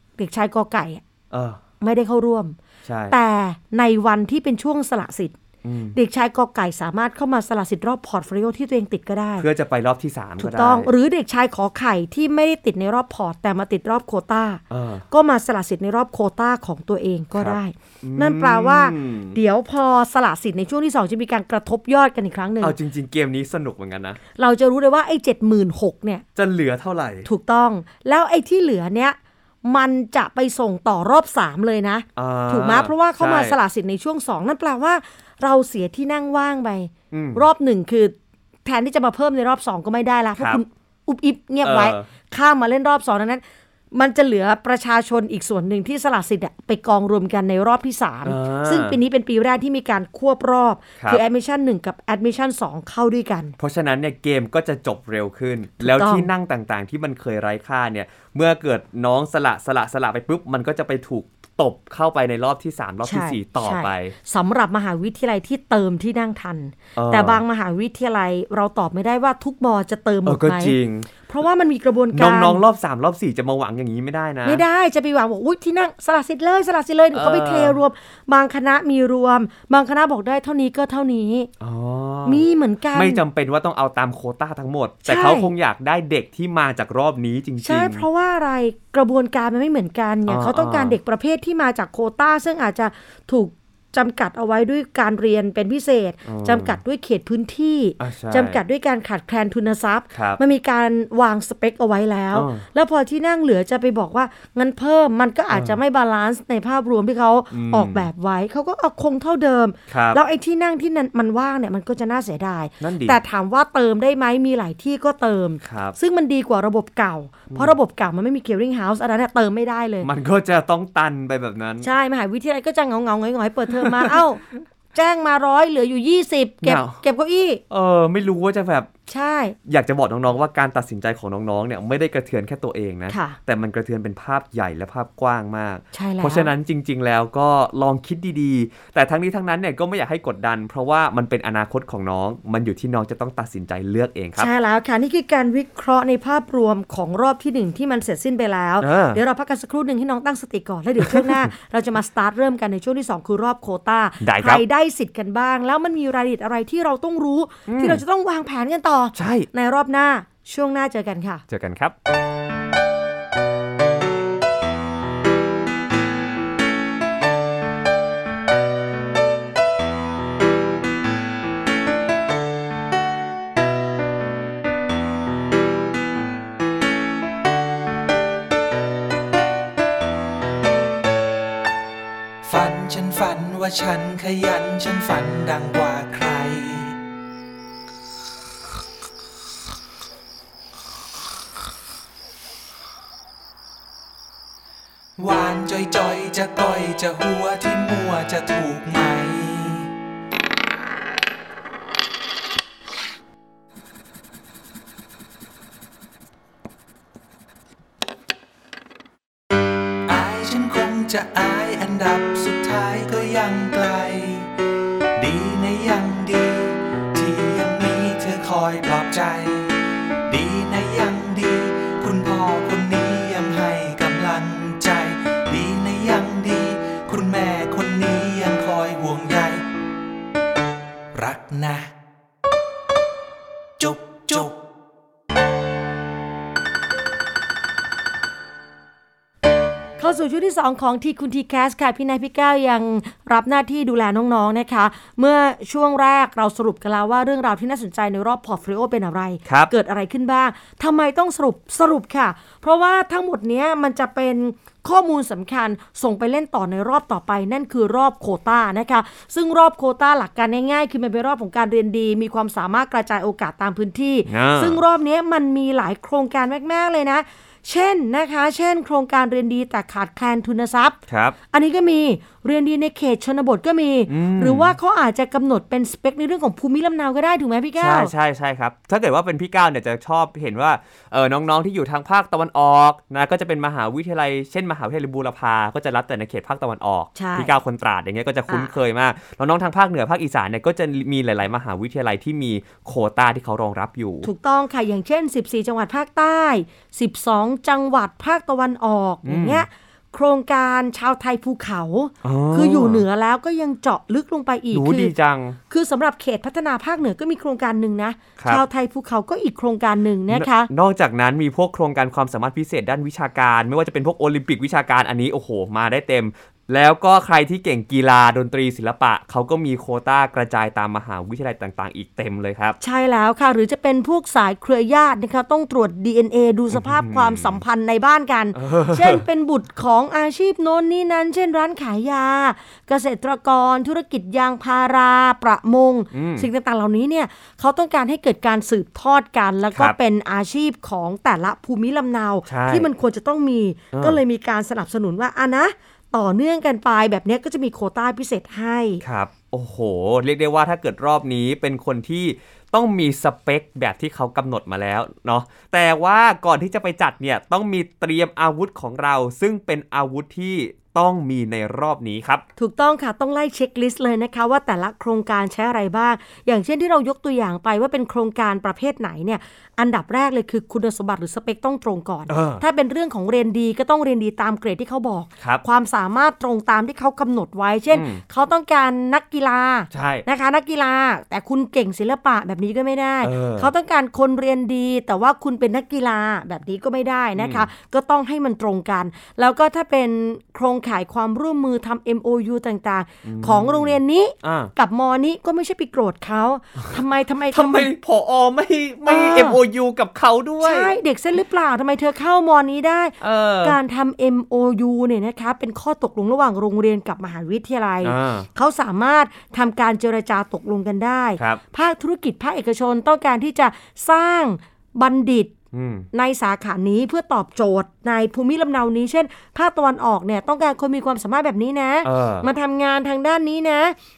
เด็กชายกอไก่อะเออไม่ได้เข้าร่วมใช่แต่ในวันที่เป็นช่วงสละสิทธิ์อืม เด็กชายกอไก่สามารถเข้ามาสละสิทธิ์รอบพอร์ตโฟลิโอที่ตัวเองติดก็ได้ เพื่อจะไปรอบที่สามถูก็กได้ต้อง หรือเด็กชายขอไข่ที่ไม่ได้ติดในรอบพอร์ต แต่มาติดรอบโควต้าเออก็มาสละสิทธิ์ในรอบโควต้าของตัวเองก็ครับได้ นั่นแปลว่าอืมเดี๋ยวพอสละสิทธิ์ในช่วงที่สองจะมีการกระทบยอดกันอีกครั้งหนึ่งเอาจริง ๆ เกมนี้สนุกเหมือนกันนะ เราจะรู้เลยว่าไอ้เจ็ดหมื่นหกเนี่ยจะเหลือเท่าไหร่ ถูกต้อง แล้วไอ้ที่เหลือเนี่ยมันจะไปส่งต่อรอบสามเลยนะอ่าถูกไหมเพราะว่าเขามาใช่สละสิทธิ์ในช่วงสองนั่นแปลว่า เราเสียที่นั่งว่างไปอืมรอบหนึ่งคือแทนที่จะมาเพิ่มในรอบสองก็ไม่ได้ละเพราะครับคุณอุบอิบเงียบไว้เออข้ามมาเล่นรอบสองดังนั้น มันจะเหลือประชาชนอีกส่วนหนึ่งที่สละสิทธิ์อะไปกองรวมกันในรอบที่อ่า3ซึ่งปีนี้เป็นปีแรกที่มีการควบรอบครับคือ admission 1 กับ admission 2 เข้าด้วยกัน เพราะฉะนั้นเนี่ยเกมก็จะจบเร็วขึ้น แล้วที่นั่งต่างๆ ที่มันเคยไร้ค่าเนี่ยเมื่อเกิดน้องสละสละสละไปปุ๊บมันก็จะไปถูก ตบเข้าไปในรอบที่ 3 รอบที่ใช่4ต่อใช่ไปสำหรับมหาวิทยาลัยที่เติมที่นั่งทันเออแต่บางมหาวิทยาลัยเราตอบไม่ได้ว่าทุกมอจะเติมหเอมอดก็ไหมจริงเพราะว่ามันมีกระบวนการน้องๆรอบ3รอบ4จะมาหวังอย่างนี้ไม่ได้นะ ไม่ได้จะไปหวังบอกอุ้ยที่นั่งสละสิทธิ์เลยสละสิทธิ์เลยเดี๋ยวเขาไปเออเทรวม บางคณะมีรวม บางคณะบอกได้เท่านี้ก็เท่านี้อ๋อมีเหมือนกัน ไม่จำเป็นว่าต้องเอาตามโควต้าทั้งหมด แต่ใช่เขาคงอยากได้เด็กที่มาจากรอบนี้จริงๆใช่เพราะว่าอะไรกระบวนการมันไม่เหมือนกันอย่างอ่าเขาต้องการอ่าเด็กประเภทที่มาจากโควต้า ซึ่งอาจจะถูก จำกัดเอาไว้ด้วยการเรียนเป็นพิเศษจำกัดด้วยเขตพื้นที่อ่าใช่จำกัดด้วยการขาดแคลนทุนทรัพย์ครับมันมีการวางสเปคเอาไว้แล้วอ่าแล้วพอที่นั่งเหลือจะไปบอกว่างั้นเพิ่มมันก็อาจจะไม่บาลานซ์ในภาพรวมที่เขาอืมออกแบบไว้เขาก็เอาคงเท่าเดิมครับแล้วไอ้ที่นั่งที่นันมันว่างเนี่ยมันก็จะน่าเสียดายนั่นดิแต่ถามว่าเติมได้ไหมมีหลายที่ก็เติมครับซึ่งมันดีกว่าระบบเก่า เพราะระบบเก่ามันไม่มี clearing house อันนั้นนะเติมไม่ได้เลย มันก็จะต้องตันไปแบบนั้น ใช่มหาวิทยาลัยก็จะเงาเงาๆหงอยหงอยๆเปิดเทอมมาเอ้า แจ้งมาร้อยเหลืออยู่20เก็บเหงาเก็บเก้าอี้ เออ ไม่รู้ว่าจะแบบ ใช่ อยากจะบอกน้องๆว่าการตัดสินใจของน้องๆเนี่ยไม่ได้กระเทือนแค่ตัวเองนะค่ะแต่มันกระเทือนเป็นภาพใหญ่และภาพกว้างมากใช่แล้วเพราะฉะนั้นจริง ๆ แล้วก็ลองคิดดีๆ แต่ทั้งนี้ทั้งนั้นเนี่ยก็ไม่อยากให้กดดัน เพราะว่ามันเป็นอนาคตของน้อง มันอยู่ที่น้องจะต้องตัดสินใจเลือกเองครับใช่แล้วค่ะนี่คือการวิเคราะห์ในภาพรวมของรอบที่หนึ่งที่มันเสร็จสิ้นไปแล้วเออเดี๋ยวเราพักกันสักครู่หนึ่งให้น้องตั้งสติก่อนแล้วเดี๋ยวช่วงหน้า เราจะมาสตาร์ทเริ่มกันในช่วงที่ 2 คือรอบโควตาได้ใคครัรบได้สิทธิ์กันบ้าง แล้วมันมีรายละเอียดอะไรที่เราต้องรู้ที่เราจะต้องวางแผนกันต่อใช่ ในรอบหน้าช่วงหน้าเจอกันค่ะ เจอกันครับ ฝันฉันฝันว่าฉันขยันฉันฝันดังกว่ จะก้อยจะหัวที่มัวจะถูกไหม อายฉันคงจะอายอันดับสุดท้ายก็ยังไกล ดีนะยังดี ที่ยังมีเธอคอยปลอบใจ สู่ช่วงที่2ของทีคุณทีแคสค่ะ พี่นายพี่ก้าวยังรับหน้าที่ดูแลน้องๆนะคะ เมื่อช่วงแรกเราสรุปกันแล้วว่าเรื่องราวที่น่าสนใจในรอบพอร์ตโฟลิโอเป็นอะไรครับเกิดอะไรขึ้นบ้างทำไมต้องสรุปสรุปค่ะ เพราะว่าทั้งหมดเนี้ยมันจะเป็นข้อมูลสำคัญส่งไปเล่นต่อในรอบต่อไป นั่นคือรอบโควต้านะคะ ซึ่งรอบโควต้าหลักการง่ายๆคือมันเป็นรอบของการเรียนดี มีความสามารถกระจายโอกาสตามพื้นที่อ่าซึ่งรอบเนี้ยมันมีหลายโครงการมากๆเลยนะ เช่นนะคะ เช่น โครงการเรียนดีแต่ขาดแคลนทุนทรัพย์ครับ อันนี้ก็มีเรียนดีในเขตชนบทก็มี หรือว่าเขาอาจจะกำหนดเป็นสเปคในเรื่องของภูมิลำเนาก็ได้ถูกไหมพี่แก้ใช่วใช่ใช่ครับ ถ้าเกิดว่าเป็นพี่ก้าวเนี่ยจะชอบเห็นว่าเออน้องๆที่อยู่ทางภาคตะวันออกนะก็จะเป็นมหาวิทยาลัยเช่นมหาวิทยาลัยบูรพาก็จะรับแต่ในเขตภาคตะวันออกใช่พี่ก้าวคนตราดอย่างเงี้ยก็จะคุ้นอ่าเคยมากน้องๆทางภาคเหนือภาคอีสานเนี่ยก็จะมีหลาย ๆ มหาวิทยาลัยที่มีโควต้าที่เขารองรับอยู่ ถูกต้องค่ะอย่างเช่น 14 จังหวัดภาคใต้ 12จังหวัดภาคตะวันออกอย่างเงี้ยโครงการชาวไทยภูเขาอ๋อคืออยู่เหนือแล้วก็ยังเจาะลึกลงไปอีกหนูคืดีจัง คือสำหรับเขตพัฒนาภาคเหนือก็มีโครงการหนึ่งนะครับชาวไทยภูเขาก็อีกโครงการหนึ่งนะคะ นอกจากนั้นมีพวกโครงการความสามารถพิเศษด้านวิชาการ ไม่ว่าจะเป็นพวกโอลิมปิกวิชาการอันนี้โอ้โห มาได้เต็ม แล้วก็ใครที่เก่งกีฬาดนตรีศิลปะ เขาก็มีโควต้ากระจายตามมหาวิทยาลัยต่าง ๆ อีกเต็มเลยครับ ใช่แล้วค่ะ หรือจะเป็นพวกสายเครือญาตินะคะต้องตรวจ DNA ดูสภาพความสัมพันธ์ในบ้านกัน เช่นเป็นบุตรของอาชีพโน้นนี่นั้น เช่นร้านขายยา เกษตรกรธุรกิจยางพารา ประมง สิ่งต่างๆ เหล่านี้เนี่ยเขาต้องการให้เกิดการสืบทอดกัน แล้วก็ครับเป็นอาชีพของแต่ละภูมิลำเนาใช่ที่มันควรจะต้องมีเออก็เลยมีการสนับสนุนว่าอะนะ ต่อเนื่องกันไปแบบนี้ก็จะมีโคต้าพิเศษให้ครับโอ้โห เรียกได้ว่าถ้าเกิดรอบนี้เป็นคนที่ต้องมีสเปคแบบที่เขากำหนดมาแล้วเนาะแต่ว่าก่อนที่จะไปจัดเนี่ยต้องมีเตรียมอาวุธของเรา ซึ่งเป็นอาวุธที่ ต้องมีในรอบนี้ครับ ถูกต้องค่ะต้องไล่เช็คลิสต์เลยนะคะ ว่าแต่ละโครงการใช้อะไรบ้าง อย่างเช่นที่เรายกตัวอย่างไปว่าเป็นโครงการประเภทไหนเนี่ยอันดับแรกเลยคือคุณสมบัติหรือสเปคต้องตรงก่อนเออถ้าเป็นเรื่องของเรียนดีก็ต้องเรียนดีตามเกรดที่เขาบอกครับความสามารถตรงตามที่เขากำหนดไว้ เช่นอืมเขาต้องการนักกีฬาใช่นะคะนักกีฬา แต่คุณเก่งศิลปะแบบนี้ก็ไม่ได้เออเขาต้องการคนเรียนดี แต่ว่าคุณเป็นนักกีฬาแบบนี้ก็ไม่ได้นะคะ ก็ต้องให้มันตรงกัน แล้วก็ถ้าเป็นโครงข่ายความร่วมมือทำ MOU ต่างๆ ของโรงเรียนนี้อ่ากับมอนี้ก็ไม่ใช่ไปโกรธเขาทำไมทำไมทำไมผอไม่ไม่เออ MOU กับเขาด้วย ใช่ เด็กเส้นหรือเปล่าทำไมเธอเข้ามอนี้ได้เออการทำ MOU เนี่ยนะคะเป็นข้อตกลงระหว่างโรงเรียนกับมหาวิทยาลัยอ่าเขาสามารถทำการเจรจาตกลงกันได้ครับภาคธุรกิจภาคเอกชนต้องการที่จะสร้างบัณฑิตอืม ในสาขานี้เพื่อตอบโจทย์ในภูมิลำเนานี้ เช่น ภาคตะวันออกเนี่ยต้องการคนมีความสามารถแบบนี้นะเออมาทำงานทางด้านนี้นะ